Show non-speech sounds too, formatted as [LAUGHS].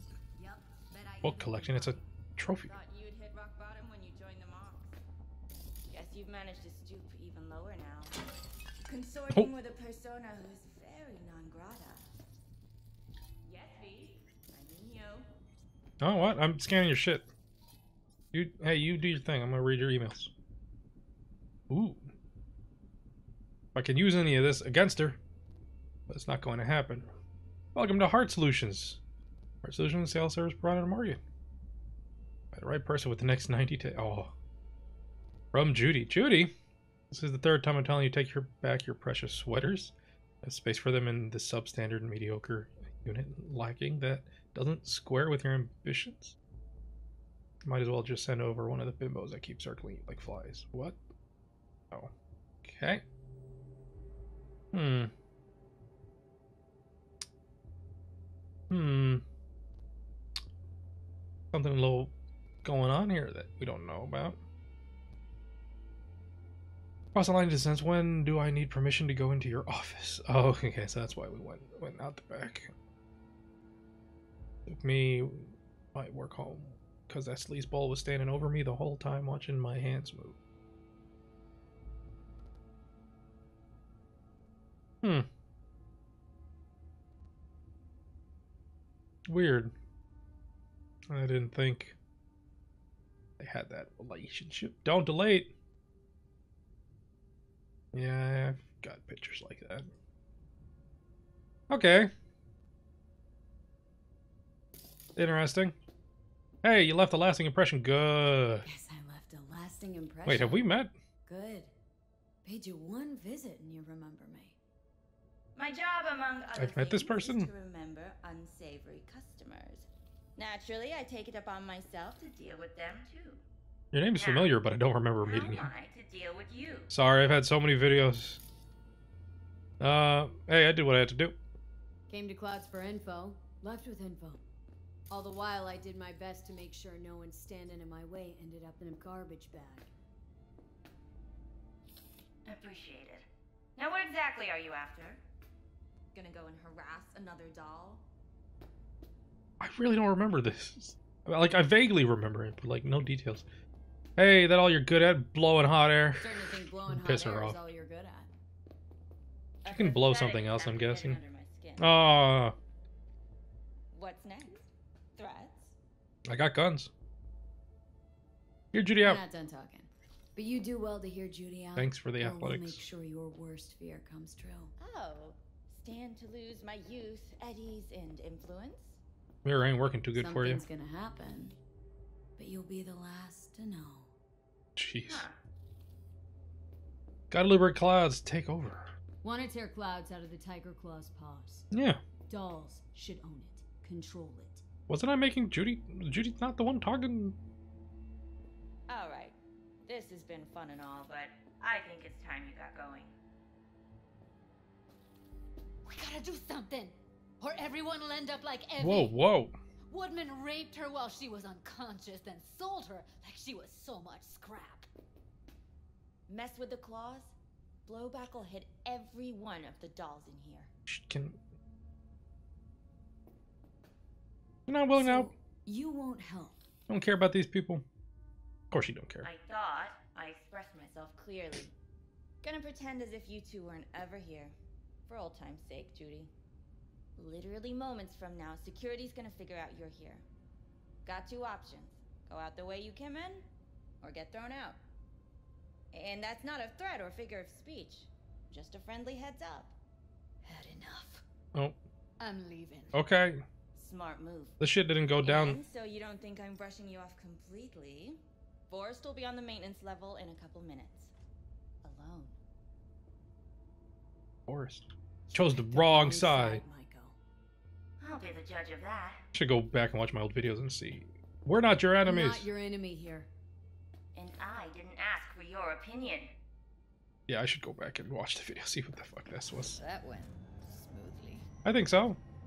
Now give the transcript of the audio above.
I Book collection. It's a trophy. Thought you'd hit rock bottom when you joined the Mox. Guess you've managed to stoop even lower now. Consorting Oh. with a persona who's very non grata. Yes, V. I mean you. Oh, what? I'm scanning your shit. You, hey, you do your thing. I'm gonna read your emails. Ooh. I can use any of this against her, but it's not going to happen. Welcome to Heart Solutions. Heart Solutions sales service provider to market. By the right person with the next 90 to oh. From Judy. Judy, this is the third time I'm telling you take your back your precious sweaters. A space for them in the substandard mediocre unit lacking that doesn't square with your ambitions? Might as well just send over one of the bimbos that keep circling like flies. What? Oh. Okay. Hmm. Hmm. Something a little going on here that we don't know about. Cross the line distance. When do I need permission to go into your office? [LAUGHS] Oh, okay, so that's why we went went out the back. Took me my work home because that sleazeball was standing over me the whole time watching my hands move. Hmm. Weird. I didn't think they had that relationship. Don't delete. Yeah, I've got pictures like that. Okay. Interesting. Hey, you left a lasting impression. Good. Yes, I left a lasting impression. Wait, have we met? Good. Paid you one visit and you remember me. My job, among other I've met this things, is person. to remember unsavory customers. Naturally, I take it upon myself to deal with them too. Your name is Now, familiar, but I don't remember How meeting am you. I to deal with you? Sorry, I've had so many videos. Uh, hey, I did what I had to do. Came to Clouds for info, left with info. All the while, I did my best to make sure no one standing in my way ended up in a garbage bag. Appreciated. Now, what exactly are you after? Gonna go and harass another doll? I really don't remember this. Like, I vaguely remember it, but like, no details. Hey, that all you're good at? Blowing hot air? Certainly think blowing hot Piss her air off. all you're good at. A You can blow something else, I'm guessing. getting under. Oh, What's next? Threats? I got guns. Here, Judy We're out. not done talking. But you do well to hear Judy out. Thanks for the or We'll athletics. make sure your worst fear comes true. Oh, stand to lose my youth, eddies, and influence? Mirror ain't working too good for you. Something's gonna happen, but you'll be the last to know. Jeez. Huh. Gotta liberate clouds. Take over. Want to tear clouds out of the Tiger Claw's paws. Yeah. Dolls should own it, control it. Wasn't I making Judy? Judy's not the one talking. All right. This has been fun and all, but I think it's time you got going. We gotta do something, or everyone will end up like Evie. Whoa, whoa. Woodman raped her while she was unconscious, then sold her like she was so much scrap. Mess with the claws? Blowback will hit every one of the dolls in here. Sh- Can. You're not willing to help? You won't help. I Don't care about these people? Of course you don't care. I thought I expressed myself clearly. Gonna pretend as if you two weren't ever here. For old time's sake, Judy. Literally moments from now, security's gonna figure out you're here. Got two options go out the way you came in, or get thrown out. And that's not a threat or figure of speech, just a friendly heads up. Had enough. Oh, I'm leaving. okay. Smart move. The shit didn't go down. And so you don't think I'm brushing you off completely. Forrest will be on the maintenance level in a couple minutes. Alone. Forrest. Chose the wrong side. Michael. I'll be the judge of that. Should go back and watch my old videos and see. We're not your I'm enemies. Not your enemy here. And I didn't ask for your opinion. Yeah, I should go back and watch the video, see what the fuck this was. That went smoothly. I think so.